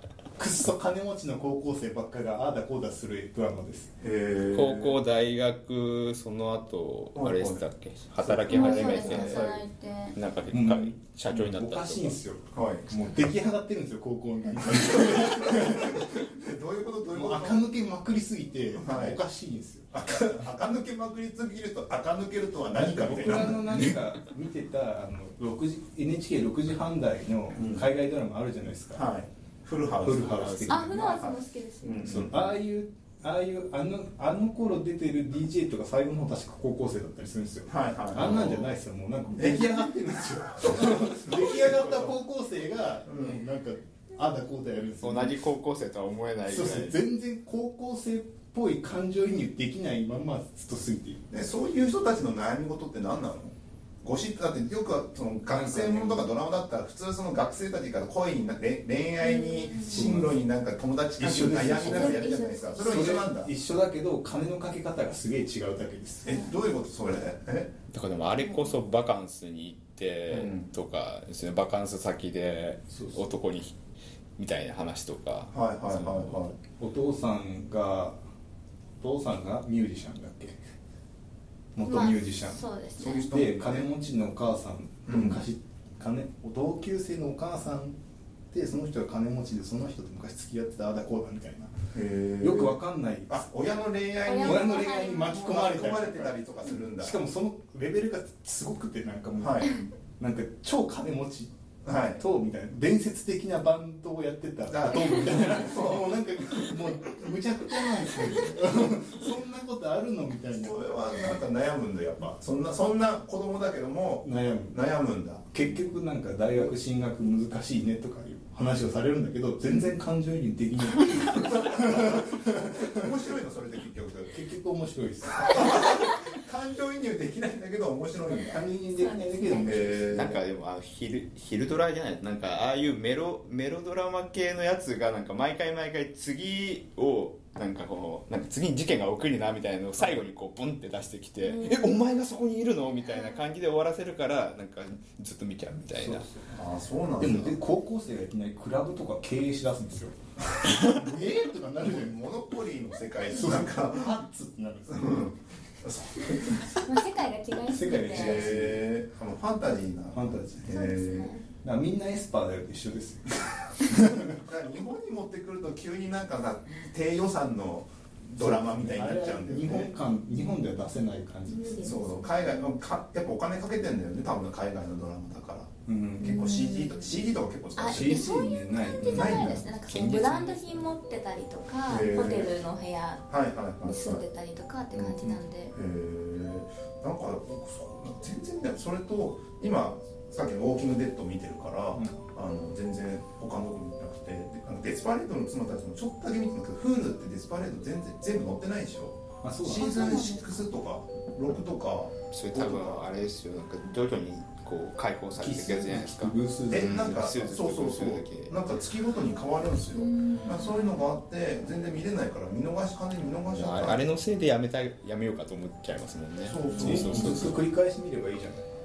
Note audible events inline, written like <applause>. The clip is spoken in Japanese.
くっそ金持ちの高校生ばっかがああだこうだするドラマです。へー高校大学その後はいあれでしたっけ働き始めてもうそうです働いてなんかでうんっかい社長になっおたかしいんすよ。はい <laughs> もう出来上がってるんですよ、高校に。えどういうことどういうもうこと垢抜けまくりすぎて、はいおかしいんですよ。垢抜けまくりすぎると垢抜けるとは何かみたい僕ならの何か見てたあの6時 NHK6 時半台の海外ドラマあるじゃないですか、はいフルハウスフルハウス的あフラワーズも好きですうねんそのああいうああいうあのあの頃出てる DJ とか最後の方確か高校生だったりするんですよ、はいはいはいあんなんじゃないですよ、もうなんか出来上がってるんですよ。出来上がった高校生が、うんなんか、あだこうだやるんですよ。同じ高校生とは思えないぐそうらそう、い全然高校生っぽい感情移入できないまんま、ずっと過ぎている。ね、そういう人たちの悩み事って何なのゴシップだってよくはその学生ものとかドラマだったら普通その学生たちから恋になれ恋愛に進路になんか友達関係に悩みながらやるじゃないですかそれは一緒なんだ一緒だけど、金のかけ方がすげえ違うだけです。えどういうことそれえだからでもあれこそバカンスに行ってうんとかですねバカンス先でそうそう男にみたいな話とかはいはいはいはいお父さんが、お父さんがミュージシャンだっけ元ミュージシャン。まあそうですそういうね人で金持ちのお母さんとうん昔、金同級生のお母さんでその人が金持ちでその人と昔付き合ってたあだこうだみたいなへーよくわかんないあ親の恋愛に親親の恋愛に巻き込まれたり巻き込まれてたりとかするんだしかもそのレベルがすごくてなんかもう、はいなんか超金持ちはいとみたいな伝説的なバンドをやってたあとみたいなもうなんかもうむちゃくちゃなんですよそんなことあるのみたいなそれはなんか悩むんだやっぱそんなそんな子供だけども悩む悩むんだ結局なんか大学進学難しいねとかいう話をされるんだけど全然感情移入で <laughs> きない面白いのそれで結局結局面白いです感情移入できないんだけど面白いんだ感情移入できないんだけど面白いえなんかでもあの昼昼ドラじゃないなんかああいうメロメロドラマ系のやつがなんか毎回毎回次をなんかこうなんか次に事件が起きるなみたいなのを最後にこうボンって出してきて「えお前がそこにいるの?」みたいな感じで終わらせるからなんかずっと見ちゃうみたいなああそうなんでだもで高校生がいきなりクラブとか経営しだすんですよええとかなるじゃんモノポリーの世界そうなんかハッツってなるんですよまあ世界が違いす世ぎて界が違いすぎて <laughs> へえあのファンタジーなファンタジーそうですへねだからみんなエスパーだよと一緒ですよえだから日本に持ってくると急になんかさ低予算のドラマみたいになっちゃうんだよ日本ね感日本では出せない感じです無理そうそう海外のかやっぱお金かけてんだよね多分海外のドラマだからうん結構 CD と CD とか結構使あういや CD そういう感じじゃないですねなんかそのブランド品持ってたりとかへーホテルの部屋はいはいはいはいに住んでたりとかって感じなんでへえなんか僕そう全然だよそれと今さっき「ウォーキング・デッド」見てるから、あの全然他の見なくてであのデスパレードの妻たちもちょっとだけ見てたけど Hulu ってデスパレード全然全部載ってないでしょあそうシーズン6とか6とかそれ多分あれですよなんか徐々にこう解放されていくやつじゃないですか偶数えでなんかスそーうツそうそうスーツだけなんか月ごとに変わるんですようんなんかそういうのがあって全然見れないから見逃し完全に見逃しちゃったあれのせいでやめたいやめようかと思っちゃいますもんねそうそうそずうっそうと繰り返し見ればいいじゃない